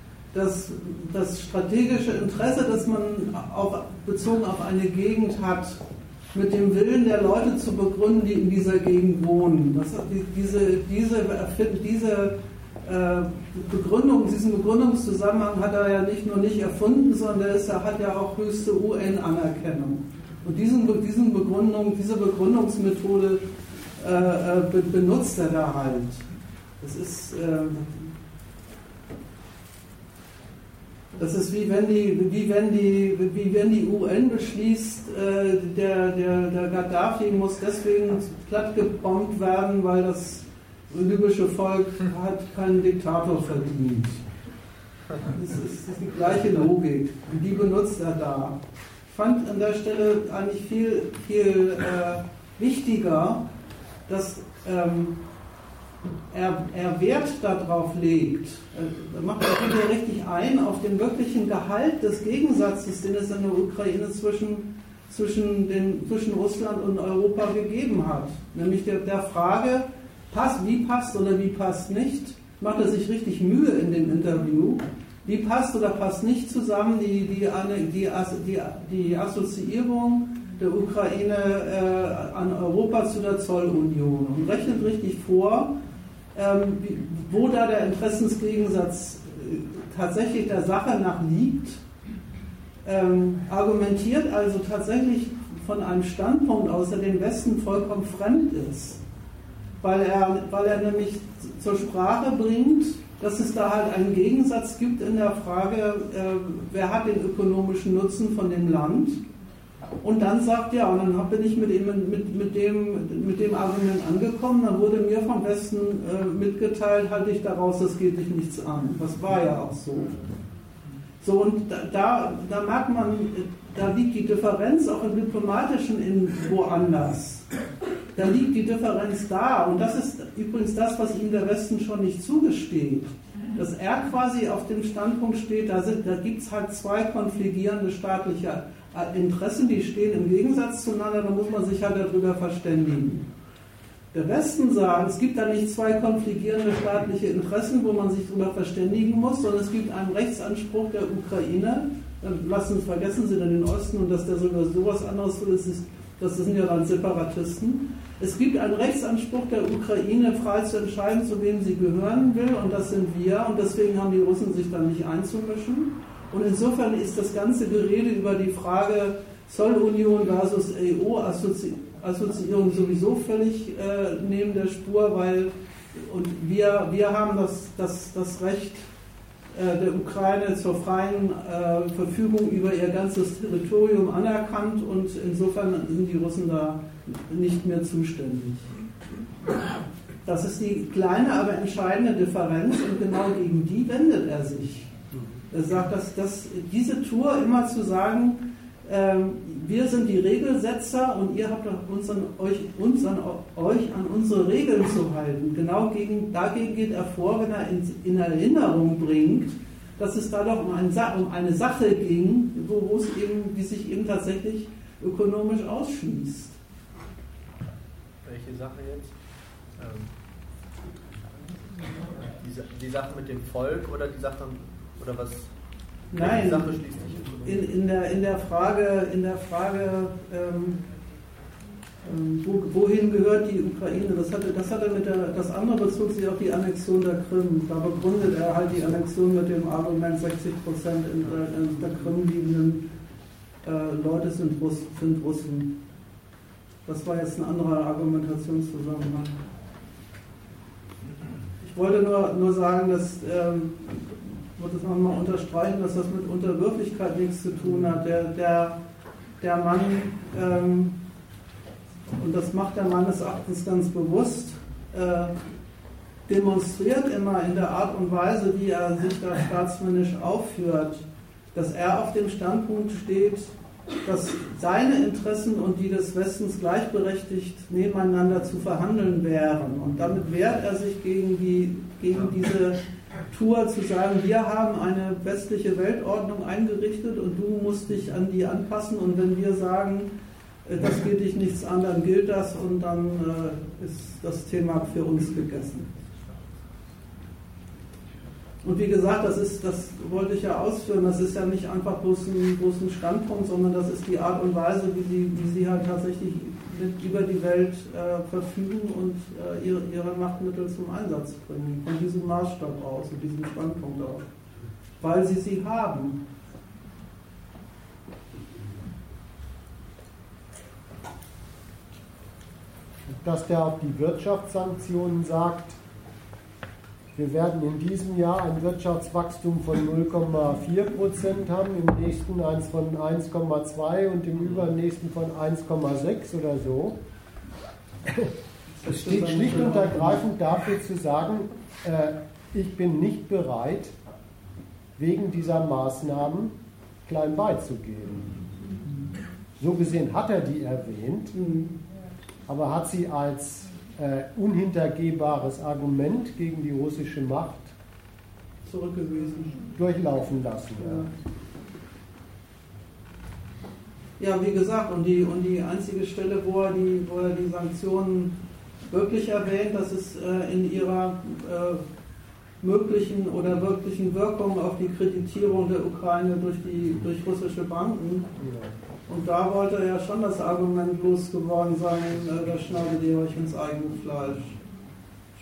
dass das strategische Interesse, das man auch bezogen auf eine Gegend hat, mit dem Willen der Leute zu begründen, die in dieser Gegend wohnen. Das, diese, diese, diese äh, Begründung, diesen Begründungszusammenhang hat er ja nicht nur nicht erfunden, sondern er hat ja auch höchste UN-Anerkennung. Und diesen, diesen Begründung, diese Begründungsmethode äh, äh benutzt er da halt. Das ist, äh, das ist wie wenn die, wie wenn die, wie wenn die UN beschließt, äh, der, der, der Gaddafi muss deswegen plattgebombt werden, weil das libysche Volk hat keinen Diktator verdient. Das ist, das ist die gleiche Logik. Die benutzt er da. Ich fand an der Stelle eigentlich viel, viel äh, wichtiger, dass ähm, er, er Wert darauf legt, er macht er wieder richtig ein auf den wirklichen Gehalt des Gegensatzes, den es in der Ukraine zwischen, zwischen, den, zwischen Russland und Europa gegeben hat. Nämlich der, der Frage, passt, wie passt oder wie passt nicht, macht er sich richtig Mühe in dem Interview. Wie passt oder passt nicht zusammen die, die, die, die, die Assoziierung der Ukraine äh, an Europa zu der Zollunion und rechnet richtig vor, wo da der Interessensgegensatz äh, tatsächlich der Sache nach liegt, ähm, argumentiert also tatsächlich von einem Standpunkt aus, der dem Westen vollkommen fremd ist weil er, weil er nämlich zur Sprache bringt, dass es da halt einen Gegensatz gibt in der Frage, äh, wer hat den ökonomischen Nutzen von dem Land. Und dann sagt, ja, und dann bin ich mit, ihm, mit, mit, dem, mit dem Argument angekommen, dann wurde mir vom Westen äh, mitgeteilt, halte ich daraus, das geht dich nichts an. Das war ja auch so. So, und da, da merkt man, da liegt die Differenz auch im Diplomatischen in woanders da liegt die Differenz da. Und das ist übrigens das, was ihm der Westen schon nicht zugesteht. Dass er quasi auf dem Standpunkt steht, da, da gibt es halt zwei konfligierende staatliche Interessen, die stehen im Gegensatz zueinander, da muss man sich halt darüber verständigen. Der Westen sagt, es gibt da nicht zwei konfligierende staatliche Interessen, wo man sich darüber verständigen muss, sondern es gibt einen Rechtsanspruch der Ukraine. Dann lassen, vergessen Sie dann den Osten und dass der sogar sowas anderes will, ist, das sind ja dann Separatisten. Es gibt einen Rechtsanspruch der Ukraine, frei zu entscheiden, zu wem sie gehören will, und das sind wir, und deswegen haben die Russen sich dann nicht einzumischen. Und insofern ist das ganze Gerede über die Frage Zollunion versus EU-Assoziierung sowieso völlig äh, neben der Spur, weil und wir, wir haben das, das, das Recht äh, der Ukraine zur freien äh, Verfügung über ihr ganzes Territorium anerkannt und insofern sind die Russen da nicht mehr zuständig. Das ist die kleine, aber entscheidende Differenz und genau gegen die wendet er sich. Sagt, dass, dass diese Tour immer zu sagen, äh, wir sind die Regelsetzer und ihr habt uns an euch, uns an euch an unsere Regeln zu halten. Genau gegen, dagegen geht er vor, wenn er in, in Erinnerung bringt, dass es da doch um, ein, um eine Sache ging, wo, wo es eben, die sich eben tatsächlich ökonomisch ausschließt. Welche Sache jetzt? Ähm, die, die Sache mit dem Volk oder die Sache oder was? Nein, Sache schließt sich in, in, der, in der Frage, in der Frage ähm, ähm, wo, wohin gehört die Ukraine? Das hatte, das hatte mit der, das andere bezog sich auf die Annexion der Krim. Da begründet er halt die Annexion mit dem Argument, 60 Prozent in, äh, in der Krim liegenden äh, Leute sind, Russ, sind Russen. Das war jetzt ein anderer Argumentationszusammenhang. Ich wollte nur, nur sagen, dass ähm, würde es nochmal unterstreichen, dass das mit Unterwürfigkeit nichts zu tun hat. Der, der, der Mann, ähm, und das macht er meines Erachtens ganz bewusst, äh, demonstriert immer in der Art und Weise, wie er sich da staatsmännisch aufführt, dass er auf dem Standpunkt steht, dass seine Interessen und die des Westens gleichberechtigt nebeneinander zu verhandeln wären. Und damit wehrt er sich gegen, die, gegen diese Tour zu sagen, wir haben eine westliche Weltordnung eingerichtet und du musst dich an die anpassen. Und wenn wir sagen, äh, das gilt dich nichts an, dann gilt das und dann äh, ist das Thema für uns gegessen. Und wie gesagt, das ist, das wollte ich ja ausführen, das ist ja nicht einfach bloß ein, bloß ein Standpunkt, sondern das ist die Art und Weise, wie sie, wie sie halt tatsächlich über die Welt äh, verfügen und äh, ihre, ihre Machtmittel zum Einsatz bringen. Von diesem Maßstab aus und diesem Standpunkt aus. Weil sie sie haben. Dass der auf die Wirtschaftssanktionen sagt, wir werden in diesem Jahr ein Wirtschaftswachstum von 0,4 Prozent haben, im nächsten eins von 1,2 und im übernächsten von 1,6% oder so. Es steht schlicht und ergreifend dafür zu sagen, äh, ich bin nicht bereit, wegen dieser Maßnahmen klein beizugeben. So gesehen hat er die erwähnt, aber hat sie als unhintergehbares Argument gegen die russische Macht zurückgewiesen. Durchlaufen lassen. Ja. ja, wie gesagt, und die, und die einzige Stelle, wo er die, wo er die Sanktionen wirklich erwähnt, das ist äh, in ihrer äh, möglichen oder wirklichen Wirkung auf die Kreditierung der Ukraine durch, die, durch russische Banken. Und da wollte er ja schon das Argument losgeworden sein, äh, da schneidet ihr euch ins eigene Fleisch.